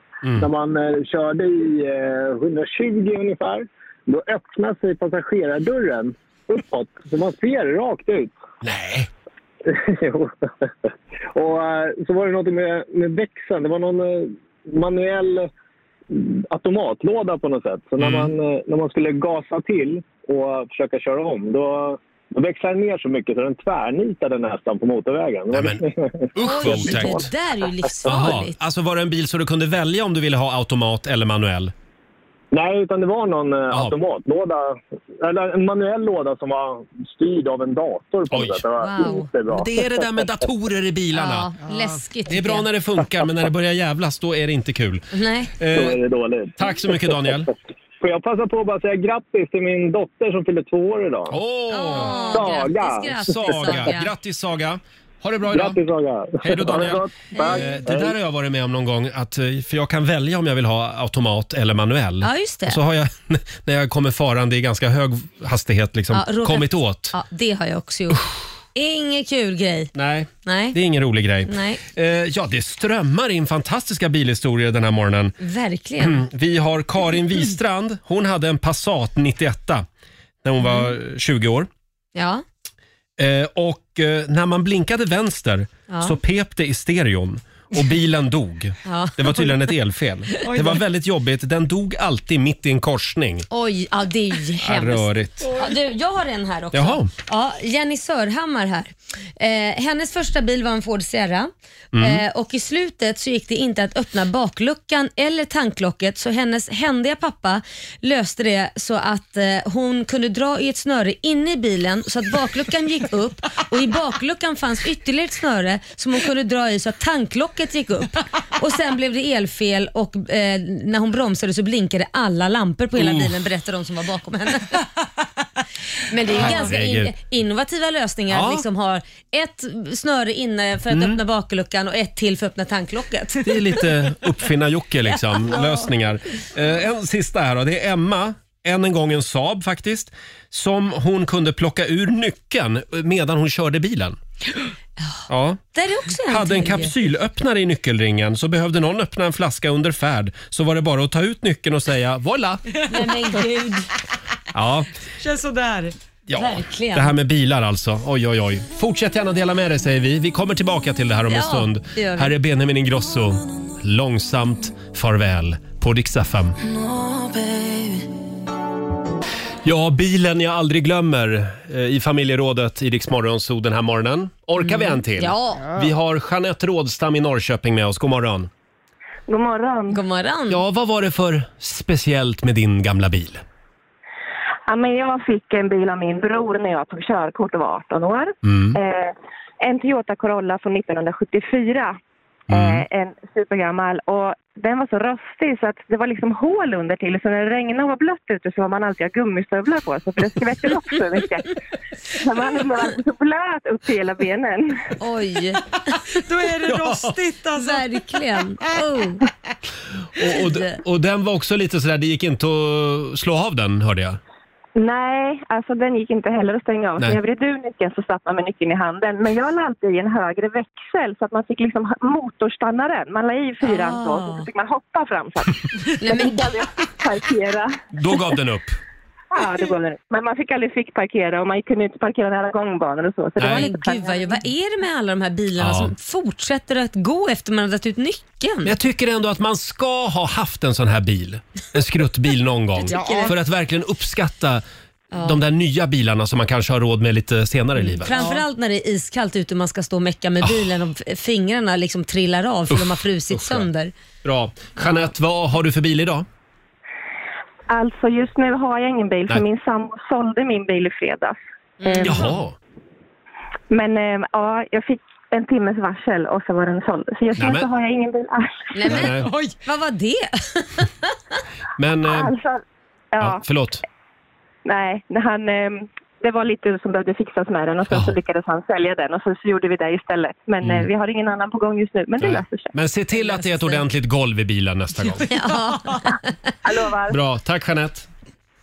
När man eh, körde i eh, 120 ungefär, då öppnade sig passagerardörren uppåt. Så man ser rakt ut. Nej! jo. och eh, så var det något med, med växeln. Det var någon eh, manuell mm, automatlåda på något sätt. Så Mm. när, man, eh, när man skulle gasa till och försöka köra om, då, då växlade den ner så mycket så den tvärnitade nästan på motorvägen. Usch vad otäckt. Det där är ju Jaha, livsfarligt. alltså var det en bil så du kunde välja om du ville ha automat eller manuell? Nej, utan det var någon eh, automatlåda, eller en manuell låda som var styrd av en dator på något sätt. Det var Wow. inte bra. Det är det där med datorer i bilarna. Läskigt. Det är bra när det funkar, men när det börjar jävlas då är det inte kul. Eh, Nej. Då är det dåligt. Tack så mycket Daniel. Får jag passa på att bara säga grattis till min dotter som fyller två år idag? Åh! Saga! Saga. Grattis Saga. Ha det bra idag. Grattis Saga. Hej då Daniel. Ha det Eh, gott. Tack. Det där har jag varit med om någon gång, att, eh, för jag kan välja om jag vill ha automat eller manuell. Ja, just det. Och så har jag, när jag kommer farande i ganska hög hastighet, liksom, Ja, råkat- kommit åt. Ja, det har jag också gjort. Ingen kul grej. Nej, Nej. det är ingen rolig grej. Nej. Eh, Ja, det strömmar in fantastiska bilhistorier den här morgonen. Mm, Verkligen. Vi har Karin Wistrand. Hon hade en Passat 91 när hon Mm. var 20 år. Ja. Eh, Och eh, när man blinkade vänster Ja. så pep det i stereon och bilen dog. Ja. Det var tydligen ett elfel. Oj Det var då. väldigt jobbigt. Den dog alltid mitt i en korsning. Oj, ja, det är ju Ja, hemskt. Rörigt. Ja, du, jag har en här också. Jaha. Ja, Jenny Sörhammar här. Eh, hennes första bil var en Ford Sierra Mm. eh, och i slutet så gick det inte att öppna bakluckan eller tanklocket så hennes händiga pappa löste det så att eh, hon kunde dra i ett snöre inne i bilen så att bakluckan gick upp och i bakluckan fanns ytterligare ett snöre som hon kunde dra i så att tanklocket gick upp. Och sen blev det elfel och eh, när hon bromsade så blinkade alla lampor på hela Oh. bilen berättar de som var bakom henne. Men det är ju ganska in, Herregud. innovativa lösningar. Ja. Mm. Att liksom ha ett snöre inne för att öppna bakluckan och ett till för att öppna tanklocket. Det är lite uppfinnar-Jocke liksom, lösningar. Eh, en sista här då. Det är Emma, än en gång en Saab faktiskt, som hon kunde plocka ur nyckeln medan hon körde bilen. Ja. Där är också en Hade en till. kapsylöppnare i nyckelringen så behövde någon öppna en flaska under färd så var det bara att ta ut nyckeln och säga voila. Nej men gud. Ja, Känns sådär. Ja, Verkligen. det här med bilar alltså. Oj, oj, oj. Fortsätt gärna dela med dig säger vi. Vi kommer tillbaka till det här om en Ja, stund. det gör vi. Här är Benjamin Ingrosso. Långsamt farväl på Dix FM. Ja, bilen jag aldrig glömmer eh, i familjerådet i Rix Morgonzoo den här morgonen. Orkar vi en till? Mm. Ja. Vi har Jeanette Rådstam i Norrköping med oss. God morgon. God morgon. God morgon. Ja, vad var det för speciellt med din gamla bil? Ja, men jag fick en bil av min bror när jag tog körkort och var 18 år. Mm. Eh, en Toyota Corolla från 1974. Eh, en supergammal. Och den var så rostig så att det var liksom hål under till. Så när det regnade och var blött ute så var man alltid ha gummistövlar på sig för det skvätter upp så mycket. Så man var så blöt upp till hela benen. Oj. Alltså. Då är det Ja. rostigt alltså. Verkligen. Oh. Och, och, d- och den var också lite sådär, det gick inte att slå av den hörde jag. Nej, alltså den gick inte heller att stänga av. Så Nej. när jag vred ur nyckeln så satt man med nyckeln i handen. Men jag la alltid i en högre växel så att man fick liksom ha- motorstanna den. Man la i fyran Ah. så och så fick man hoppa fram så att man fick aldrig fick parkera. Då gav den upp. Ja, det går nu. Men man fick aldrig fick parkera och man kunde inte parkera nära gångbanor och så. så det var Men lite gud vad, vad är det med alla de här bilarna Ja. som fortsätter att gå efter man har dragit ut nyckeln? Men jag tycker ändå att man ska ha haft en sån här bil, en skruttbil någon gång. Jag tycker det. För att verkligen uppskatta Ja. de där nya bilarna som man kanske har råd med lite senare i livet. Framförallt när det är iskallt ute och man ska stå och mecka med bilen och f- fingrarna liksom trillar av för Ah. Uff, de har frusit usch, ja. sönder. Bra. Jeanette, vad har du för bil idag? Alltså just nu har jag ingen bil för Nej. min sambo sålde min bil i fredags. Mm. Eh, Jaha. Men eh, ja, jag fick en timmes varsel och så var den såld. Så just nu Nämen. så har jag ingen bil alls. Nej, men, Nej. Oj, vad var det? Men, eh, Alltså, ja. ja, förlåt. Nej, när han, ehm, det var lite som behövde fixas med den och sen så lyckades han sälja den och sen så gjorde vi det istället. Men Mm. eh, vi har ingen annan på gång just nu, men det Nej. löser sig. Men se till att det är ett ordentligt golv i bilen nästa gång. Ja. jag lovar. Bra. Tack Jeanette.